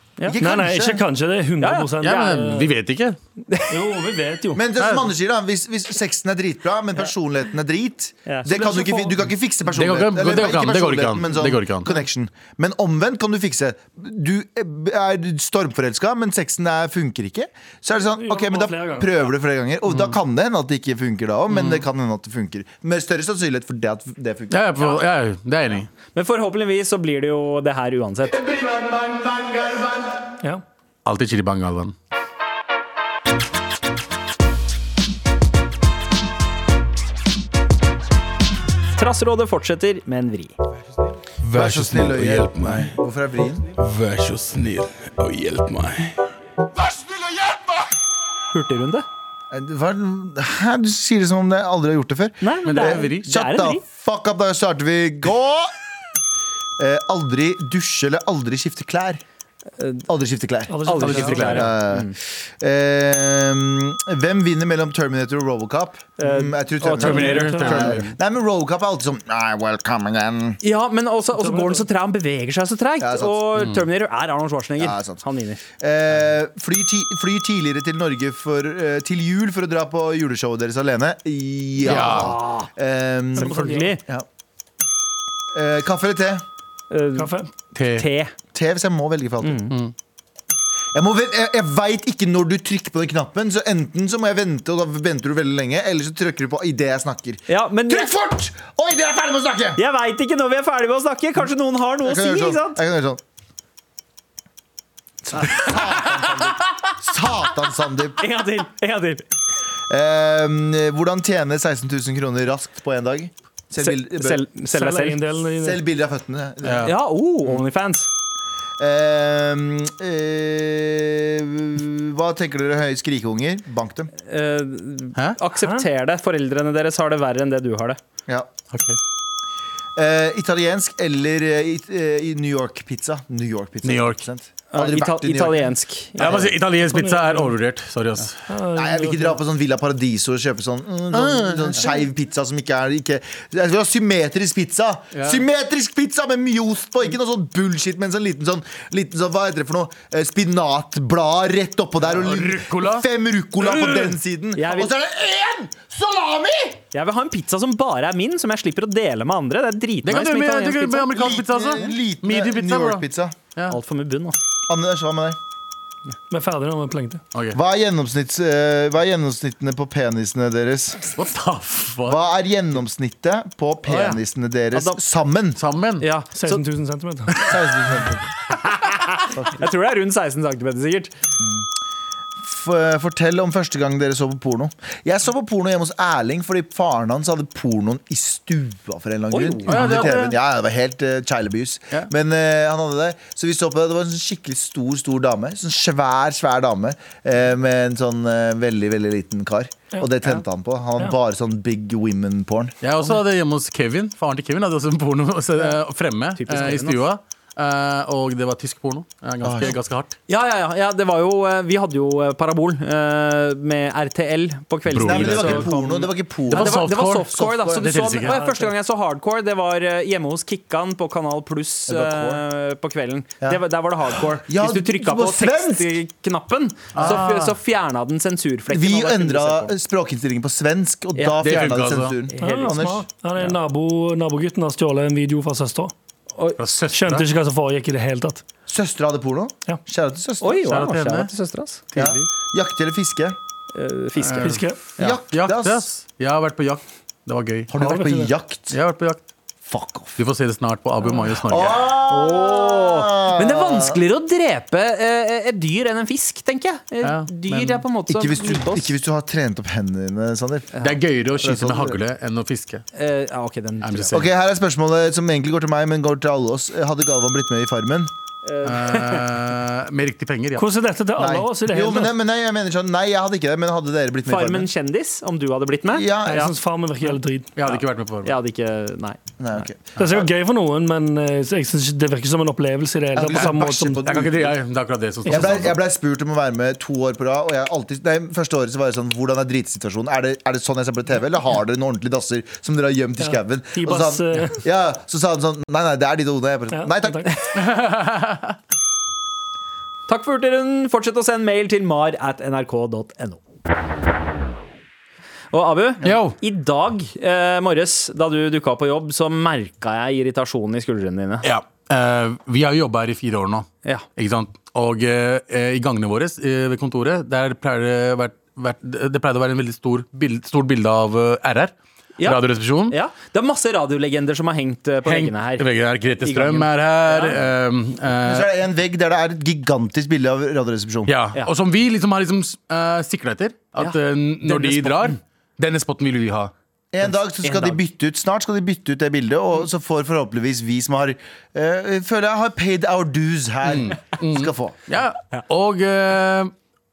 Ja. Ikke Nei, nei, ikke kanskje. Det er 100 Ja, Det er- men vi vet ikke. Jo, vi vet jo. Men det altså- er som Anders sier, da. Hvis, hvis sexen er dritbra, men personligheten er drit Ja. Så det kan du, det er så ikke, få- du kan ikke fikse Det går ikke an, personligheten. Eller det går ikke an, det går ikke an, personligheten, men sånn det går ikke an. Connection. Men omvendt kan du fikse. Du eh, er stormforelska, men sexen er, funker ikke. Så er det sånn, ok, men da flere ganger. prøver du flere ganger. Og da Mm. kan det hende at det ikke funker da òg, men det kan hende at det funker. Med større sannsynlighet for det at det funker. Ja, ja, for- ja, ja, det er jeg enig i. Men forhåpentligvis så blir det jo det her uansett. Alltid chili bang Galvan. Trassrådet fortsetter med en vri. Vær så snill og hjelp meg. Hvorfor er vrien? Vær så snill og hjelp meg. Hurtigrunde? Hva? Hæ? Du sier det som om jeg aldri har gjort det før. men det er en vri. Det er Shut en the vri. fuck up, da starter vi. Gå! Eh, aldri dusje eller aldri skifte klær. Aldri skifte klær. Eh, Aldri skifte klær, ja. Mm. Ja. Eh, hvem vinner mellom Terminator og Robocop? Mm, jeg tror og Eh, Terminator. Terminator. Nei, men Robocop er alltid sånn Nei, welcome again. Ja, men også, også går den så treg, han beveger seg så tregt. Ja, sant. og Mm. Terminator er Arnold Schwarzenegger. Ja, sant. han vinner. Eh, fly, ti fly tidligere til Norge for, eh, til jul for å dra på juleshowet deres alene? Ja. Eh, Selvfølgelig. Ja. Eh, kaffe eller te? Eh, Kaffe. Te. Te hvis jeg må velge for alltid. Jeg, må vel- jeg, jeg veit ikke når du trykker på den knappen, så enten så må jeg vente, og da venter du veldig lenge, eller så trykker du på idet jeg snakker. Ja, men Trykk fort! Oi, dere er ferdig med å snakke! Jeg veit ikke når vi er ferdig med å snakke. Kanskje noen har noe å Jeg si? kan gjøre ikke sånn. sant? Jeg kan gjøre sånn. Satan, Sandeep. En gang til. En gang til. Eh, hvordan tjene 16 000 kroner raskt på én dag? Selg Sel- bilder- sel- selg deg Selg selv. eiendelen i det. Selg bilder av føttene. Ja, oh, Onlyfans. Eh, eh, hva tenker dere høye skrikeunger? Bank dem. Eh, aksepter det. Foreldrene deres har det verre enn det du har det. Ja. Eh, italiensk eller eh, it, eh, i New York-pizza? New York-pizza. New York. 100%. Ja, Aldri ita- vært i New York. italiensk. Jeg må si, italiensk pizza er overvurdert. Sorry, ass. Nei, Jeg vil ikke dra på sånn Villa Paradiso og kjøpe sånn, mm, Ah. sånn, sånn skeiv pizza som ikke er ikke, Jeg vil ha symmetrisk pizza! Ja. Symmetrisk pizza med mye ost på! Ikke noe sånn bullshit med en sånn liten sånn, liten sånn Hva heter det for noe? Eh, Spinatblad rett oppå der. Og litt- rucola. Fem ruccola på Mm. den siden. Jeg vil- Og så er det én salami! Jeg vil ha en pizza som bare er min, som jeg slipper å dele med andre. Det er Det kan dritnice med du med, det italiensk kan du med pizza. amerikansk pizza også. Liten eh, Medium pizza, New bro. York-pizza. Altfor mye bunn, altså. Anders, hva med deg? Vi er ferdige nå med plengte. Ok. Hva er, gjennomsnitts, eh, hva er gjennomsnittene på penisene deres? What the fuck? Hva er gjennomsnittet på penisene deres Adam- sammen? Sammen? Ja, så 16 000 centimeter. jeg tror det er rundt 16 cm, sikkert. F- eh, Fortell om første gang dere så på porno. Jeg så på porno hjemme hos Erling fordi faren hans hadde pornoen i stua for en eller annen grunn. ja, Under det hadde- TV-en. ja, det var helt uh, child abuse. Ja. Men eh, han hadde det. Så vi så på det. Det var en sånn skikkelig stor, stor dame. Sånn svær, svær dame eh, med en sånn eh, veldig, veldig liten kar. Og det tente han på. Han hadde bare sånn big women-porn. Jeg også hadde hjemme hos Kevin. Faren til Kevin hadde også en porno også, eh, fremme Typisk eh, i Kevin, stua. Eh, og det var tysk porno. Eh, Ah, ganske, ganske hardt. Ja, ja, ja, ja. Det var jo, eh, vi hadde jo eh, Parabol eh, med RTL på kveldstid. Nei, men det var Så ikke porno. Det var ikke porno. Det Nei, det, var, det var Softcore. softcore, da. Så du Det så, teller ikke. Å, ja, første gang jeg så hardcore, det var eh, hjemme hos Kikkan på Kanal Pluss Det var core. eh, på kvelden. Ja. Det var, der var det hardcore. Ja, Hvis du trykka det på var svensk! 60-knappen, så, f- så fjerna den sensurflekken. Vi og da kunne du endra se på. språkinnstillingen på svensk, og Ja, da det fjerna funka de altså. sensuren. Ja, Anders? smart. Ja, det er nabo, nabogutten har stjålet en video fra søstera. Skjønte ikke hva som foregikk i det hele tatt. Mm. Søstera hadde porno? Ja. Kjære til søstera. Oi, wow, Kjære til henne. kjære til søstera, ass. Ja. Jakte eller fiske? fiske. Fiske. Ja. Jakt, Jakte, ass. ass. Jeg har vært på jakt. Det var gøy. Har du vært på jakt? Jeg har vært på jakt. Fuck off. Du får se det snart på Abu Mayos Norge. Ah. Åh. Men det er vanskeligere å drepe eh, et dyr enn en fisk, tenker jeg. Eh, Ja, men- dyr er på en måte Ikke hvis, du, som Sånn rundt oss. ikke hvis du har trent opp hendene, Sander. Det er gøyere å Det er skyte sånn med hagle enn å fiske. Eh, ja, ok, den I'm just Ok, saying. Her er spørsmålet som egentlig går til meg, men går til alle oss. Hadde Galvan blitt med i Farmen? Eh, med riktige penger, ja. Hvordan er dette til alle Nei. oss i det Jo, hele men, tatt? nei, men nei, jeg mener sånn, nei, jeg hadde ikke det, men hadde dere blitt med Farmen i Farmen? kjendis, om du hadde blitt med? Ja, sånn- Jeg syns farmen virker helt drit. Jeg hadde ikke vært med på Jeg varmen. hadde ikke Nei. Nei, ok. Det er sikkert gøy for noen, men eh, jeg synes ikke det virker som en opplevelse i det hele tatt. På samme måte som Jeg kan ikke drive, jeg- det er akkurat det som Jeg står blei Sånn. jeg ble spurt om å være med to år på rad. Og jeg alltid, nei, første året så var det sånn Hvordan er dritsituasjonen? Er det, er det sånn jeg ser på TV, eller har dere noen ordentlige dasser som dere har gjemt i skauen? de Og så sa bass, han- ja, så sa han sånn Nei, nei, det er de to hodene. Jeg bare ja, sånn, Nei takk. Takk for hurtigrunden. Fortsett å sende mail til mar at nrk.no. Og Abu, Yo. i dag eh, morges da du dukka opp på jobb, så merka jeg irritasjonen i skuldrene dine. Ja. Eh, vi har jo jobba her i fire år nå. Ja. Ikke sant? Og eh, eh, i gangene våre eh, ved kontoret, der pleier det, å vært, vært, det pleide å være en veldig stor bild, stort bilde av eh, RR. Ja. Radioresepsjonen. Ja, Det er masse radiolegender som har hengt eh, på veggene her. Veggene her. Grete I Strøm gangen. er her. eh, eh, Så er det en vegg der det er et gigantisk bilde av Radioresepsjonen. ja. Ja. Og som vi liksom har liksom, uh, sikla etter. At Ja. eh, Denne når de spotten. drar Denne spotten vil vi ha. En dag så skal En dag. de bytte ut Snart skal de bytte ut det bildet, og så får forhåpentligvis vi som har eh, Føler jeg har paid our dues her, Mm. skal få. Ja. Og, eh,